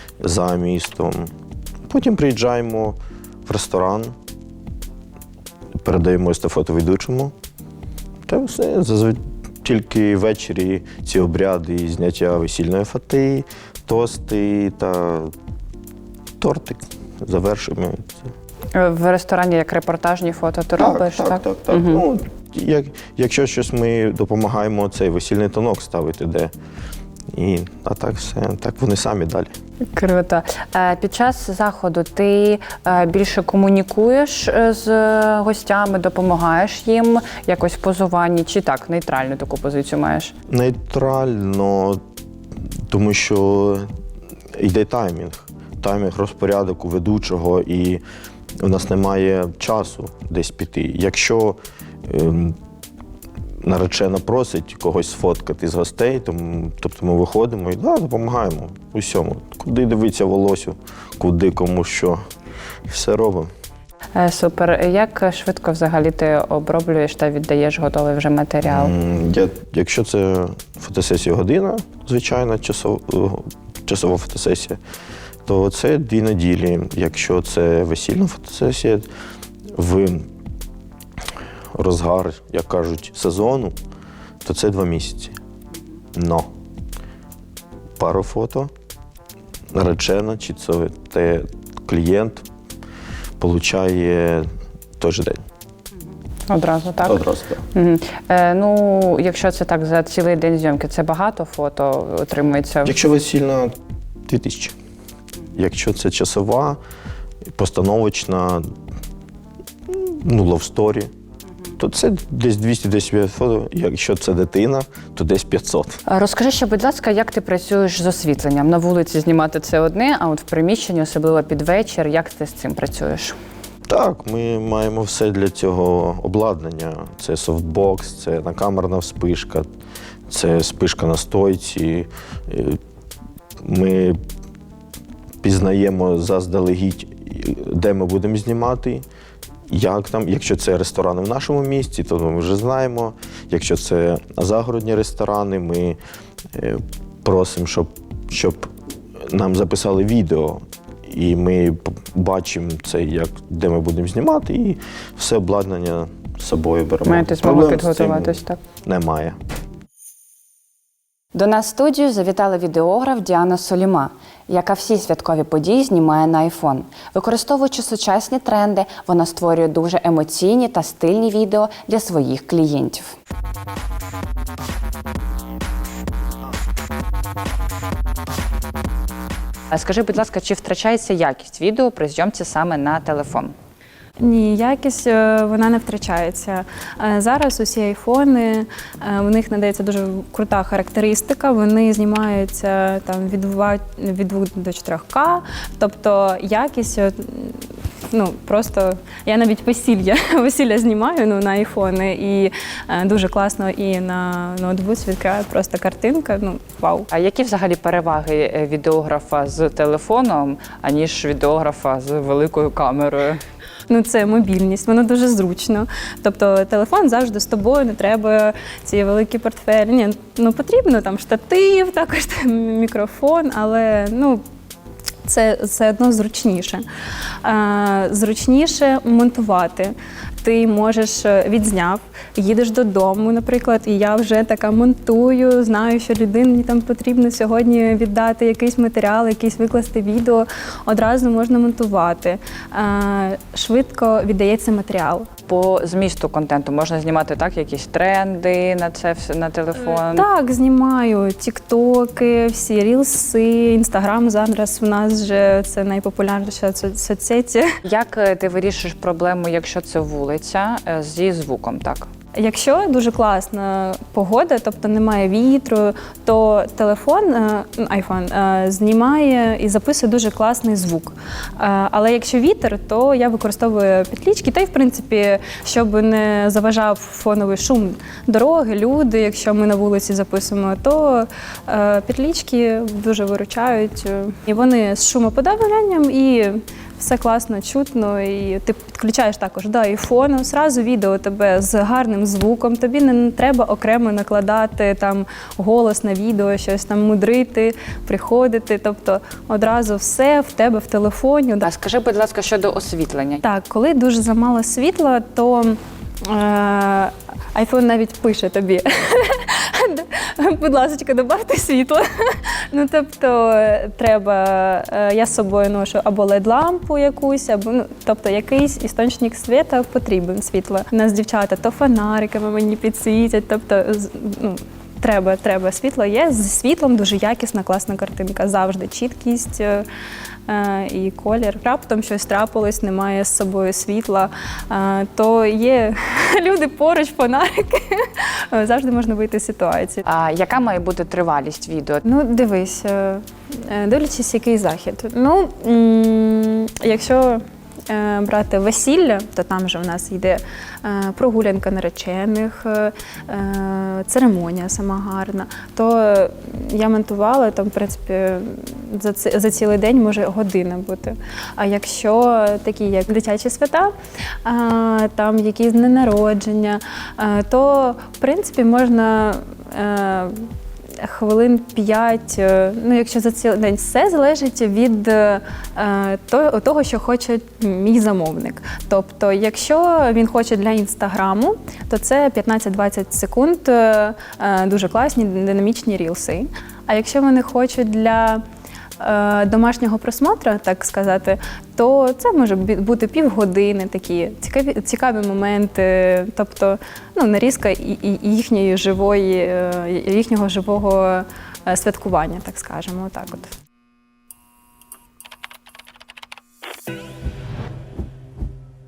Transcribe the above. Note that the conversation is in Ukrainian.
за містом. Потім приїжджаємо в ресторан, передаємо естафету ведучому. Та все. Зазвичай тільки ввечері ці обряди і зняття весільної фати, тости та тортик. Завершуємо. В ресторані як репортажні фото ти робиш, так? так, так, так. Мгм. Ну, як, якщо щось ми допомагаємо цей весільний тонок ставити, де. І, а так все, так вони самі далі. Круто. Е, Під час заходу ти е, більше комунікуєш е, з гостями, допомагаєш їм якось в позуванні, чи так, нейтральну таку позицію маєш? Нейтрально, тому що йде таймінг. Таймінг розпорядок у ведучого, і у нас немає часу десь піти. Якщо ем, наречена просить когось сфоткати з гостей, то, м- тобто ми виходимо і да, допомагаємо у всьому. Куди дивиться волосю, куди кому що. Все робимо. Е, Супер. Як швидко взагалі ти оброблюєш та віддаєш готовий вже матеріал? Я, якщо це фотосесія година, звичайна часов, е, часова фотосесія, то це дві неділі. Якщо це весільна фотосесія в розгар, як кажуть, сезону, то це два місяці. Но пару фото, наречена, чи це те клієнт получає той же день. Одразу так? Одразу так. Мгм. Е, ну, якщо це так за цілий день зйомки, це багато фото отримується. Якщо весільна 2000. Якщо це часова, постановочна, ну, ловсторі, то це десь 210 фото. Якщо це дитина, то десь 500. А Розкажи ще, будь ласка, як ти працюєш з освітленням? На вулиці знімати це одне, а от в приміщенні, особливо під вечір, як ти з цим працюєш? Так, ми маємо все для цього обладнання. Це софтбокс, це накамерна вспишка, це спишка на стойці. Е, Ми пізнаємо заздалегідь, де ми будемо знімати. Як там, якщо це ресторани в нашому місті, то ми вже знаємо. Якщо це загородні ресторани, ми е, просимо, щоб, щоб нам записали відео, і ми бачимо це, як, де ми будемо знімати, і все обладнання з собою беремо. Маєте змогу підготуватись, так? Немає. До нас студію завітала відеограф Діана Соліма, яка всі святкові події знімає на iPhone. Використовуючи сучасні тренди, вона створює дуже емоційні та стильні відео для своїх клієнтів. А Скажи, будь ласка, чи втрачається якість відео при зйомці саме на телефон? Ні, якість е, вона не втрачається. Е, Зараз усі айфони, е, в них надається дуже крута характеристика. Вони знімаються там від 2, від 2 до 4К. Тобто якість. Ну просто я навіть весілля весілля знімаю ну, на айфони, і дуже класно і на ноутбук відкриваю просто картинка. Ну вау. А які взагалі переваги відеографа з телефоном, аніж відеографа з великою камерою? Ну, це мобільність, воно дуже зручно. Тобто телефон завжди з тобою, не треба ці великі портфелі. Ні, ну потрібно там штатив, також там мікрофон, але ну. Це все одно зручніше. Зручніше монтувати. Ти можеш е, відзняв, їдеш додому, наприклад, і я вже така монтую, знаю, що людині там потрібно сьогодні віддати якийсь матеріал, якийсь викласти відео. Одразу можна монтувати. Е, швидко віддається матеріал. По змісту контенту можна знімати так, якісь тренди на це все на телефон. Так, знімаю тіктоки, всі рілси, інстаграм зараз в нас вже це найпопулярніша соц- соцсеті. Як е, ти вирішуєш проблему, якщо це вулиця е, зі звуком? Так Якщо дуже класна погода, тобто немає вітру, то телефон, е, iPhone, е, знімає і записує дуже класний звук. Е, Але якщо вітер, то я використовую підлічки, та й в принципі, щоб не заважав фоновий шум дороги, люди, якщо ми на вулиці записуємо, то підлічки дуже виручають. І вони з шумоподавлянням і все класно, чутно, і ти підключаєш також до айфону. Зразу відео тебе з гарним звуком. Тобі не треба окремо накладати там голос на відео, щось там мудрити, приходити. Тобто одразу все в тебе в телефоні. а скажи, будь ласка, щодо освітлення. Так, коли дуже замало світла, то е, айфон навіть пише тобі. Будь ласка, добавте світло. Ну тобто е, треба, е, я з собою ношу або LED-лампу якусь, або ну, тобто якийсь істочник світла потрібен світло. У нас дівчата то фонариками мені підсвітять, тобто ну, треба, треба світло. Є з світлом дуже якісна, класна картинка. Завжди чіткість. Е, І колір. Раптом щось трапилось, немає з собою світла, е, то є люди поруч, фонарики. Завжди можна вийти з ситуації. А яка має бути тривалість відео? Ну, дивись, е, дивлячись, який захід. Ну, якщо брати весілля, то там же в нас йде е, прогулянка наречених, е, е, церемонія сама гарна. То е, я монтувала там, в принципі, за, ці- за цілий день може година бути. А якщо такі, як дитячі свята, е, там якісь дні народження, е, то в принципі можна. Е, хвилин 5, ну якщо за цілий день, все залежить від е, того, що хоче мій замовник. Тобто, якщо він хоче для інстаграму, то це 15-20 секунд, е, е, дуже класні динамічні рілси. А якщо вони хочуть для е, домашнього просмотру, так сказати, то це може бути півгодини, такі цікаві, цікаві моменти, тобто ну, нарізка їхньої живої, е, їхнього живого е, святкування, так скажемо. Так от.